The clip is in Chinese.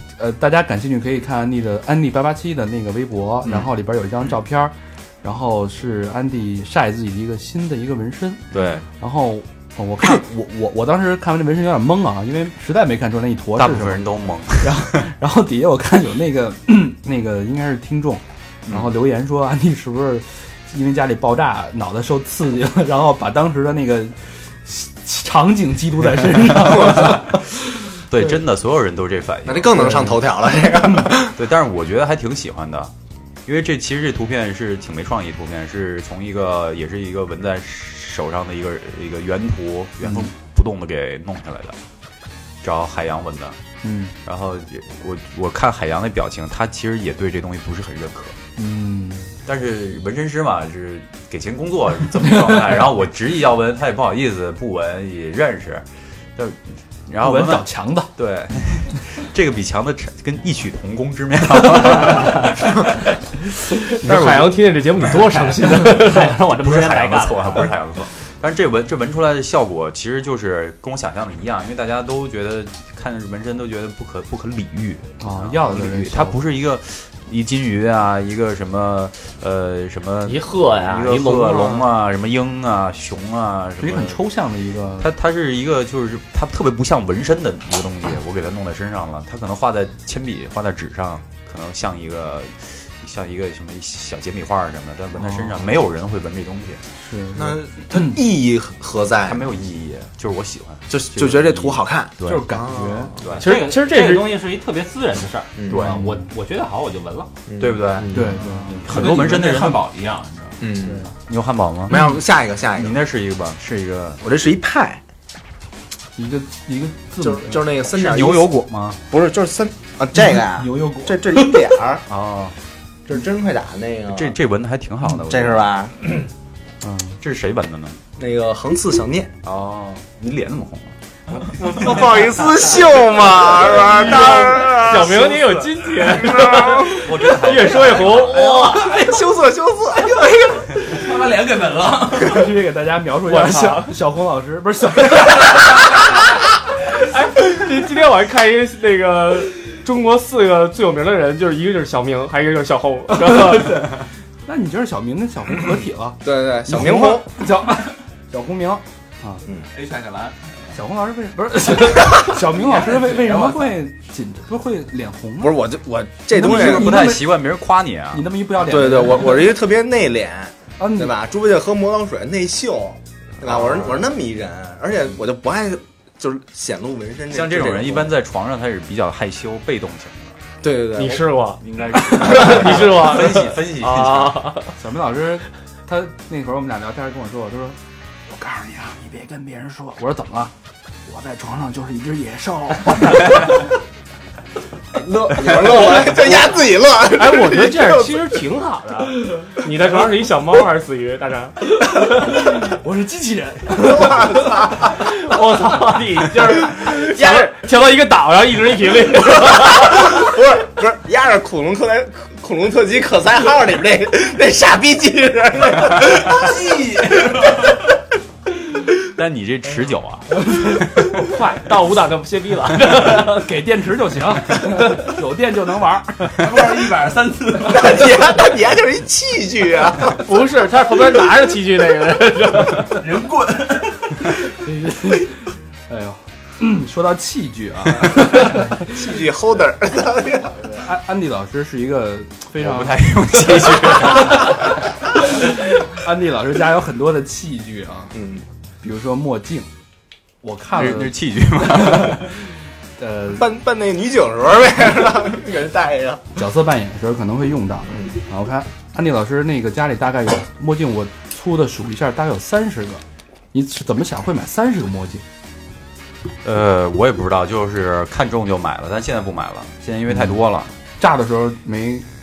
呃，大家感兴趣可以看安迪的安迪八八七的那个微博，嗯然后里边有一张照片儿，然后是安迪晒自己的一个新的一个纹身，对，然后。呃我看我我我当时看完这纹身有点懵啊，因为实在没看出来那一坨大是部什分么。人都懵。然后底下我看有那个 那个应该是听众，然后嗯留言说安迪是不是因为家里爆炸脑袋受刺激了，然后把当时的那个场景记录在身上。对，真的，所有人都这反 那这应。更能上头条了，这个对，但是我觉得还挺喜欢的，因为这其实这图片是挺没创意，图片是从一个也是一个纹在手上的一个一个原图原封不动的给弄下来的，找海洋纹的。嗯然后也我我看海洋那表情，他其实也对这东西不是很认可。嗯，但是纹身师嘛，是给钱工作这么一状态。然后我执意要纹，他也不好意思，不纹也认识。就然后我纹找纹强子，对， 这个比强的跟异曲同工之妙。你说海洋听见这节目你多伤心 啊！我这不是是海白洋的干错了。啊，不是海洋的错。但是这纹这纹出来的效果，其实就是跟我想象的一样，因为大家都觉得看纹身都觉得不可不可理喻啊哦要的不可人理喻是它不是一个一金鱼啊，一个什么呃什么一鹤呀，一个龙鹤啊龙啊，什么鹰啊、熊啊，什是一么个很抽象的一个。它它是一个就是它特别不像纹身的一个东西，我给它弄在身上了，它可能画在铅笔、画在纸上，可能像一个像一个什么小解米花什么的，但纹在身上，没有人会纹这东西， 那嗯它意义何在它？没有意义，就是我喜欢，就这就个觉得这图好看，对就是感啊觉，对其实其实这个是东西是一特别私人的事儿，嗯啊我我觉得好我就纹了，对不对？对对，很多纹身的人，汉堡一样，你知道吗？嗯，你有汉堡吗？没有下一个下一你个，那是一个吧？是一个我这是一派，一个一个字就母是就是那个三点一牛油果吗？不是就是三啊这个呀，牛油果，这这一点儿，哦，这是真人快打那个，这这纹的还挺好的，我觉这得是？吧？嗯，这是谁纹的呢？那个横刺想 念，哦，你脸怎么红了？哦不好意思秀嘛，是吧？当啊小明你有金 钱，然，我真的还越说越红，哇！ 羞涩羞涩，哎呦哎呦，他把脸给纹了，必须得给大家描述一下我操小小红老师，不是小这今天我还看一个那个中国四个最有名的人，就是一个就是小明，还有一个就是小 红，然后那你觉得小明跟小红合体了？对对，小明明红，小小红明，啊哎，夏夏兰，小红老师为什么不是 小明老师为为什么会紧不是会脸红吗？不是我这我这东西是，不是不太习惯别人夸你啊你？那么一不要脸的人，对对，我我是一个特别内敛，啊，你对吧？猪八戒喝魔导水内秀，对吧？我是我是那么一人，而且我就不爱就是显露纹身。像这这种人，一般在在床上他是比较害羞、被动型的，对对对，你试过，应该是你试过分析分析。啊？小明老师，他那会儿我们俩聊天跟我说，他说：“我告诉你啊，你别跟别人说。”我说：“怎么了？”我在床上就是一只野兽。乐，你们乐我，就压自己乐。 哎，我觉得这样其实挺好的。你在床上是一小猫还是死鱼？大张，我是机器人，我操，你就是调调到一个岛，然后一直一频率，不是不是，压着恐龙特莱恐龙特级可赛号里边那那傻逼机器人，但你这持久啊，快到五档就歇逼了。给电池就行，有电就能玩。不是一百十三次吗？大底下大底下就是一器具啊！不是，他是旁边拿着器具那个人。人棍，哎呦，嗯说到器具啊，器具 holder，安安迪老师是一个非我常不太用器具。安迪老师家有很多的器具啊，嗯，比如说墨镜，我看那是那了是器具吗？呃扮扮那个女警时候呗， 给人戴上。角色扮演的时候可能会用到。啊，我看安迪老师那个家里大概有墨镜，我粗的数一下，大概有三十个。你是怎么想会买三十个墨镜？呃，我也不知道，就是看中就买了，但现在不买了，现在因为太多了，炸的时候没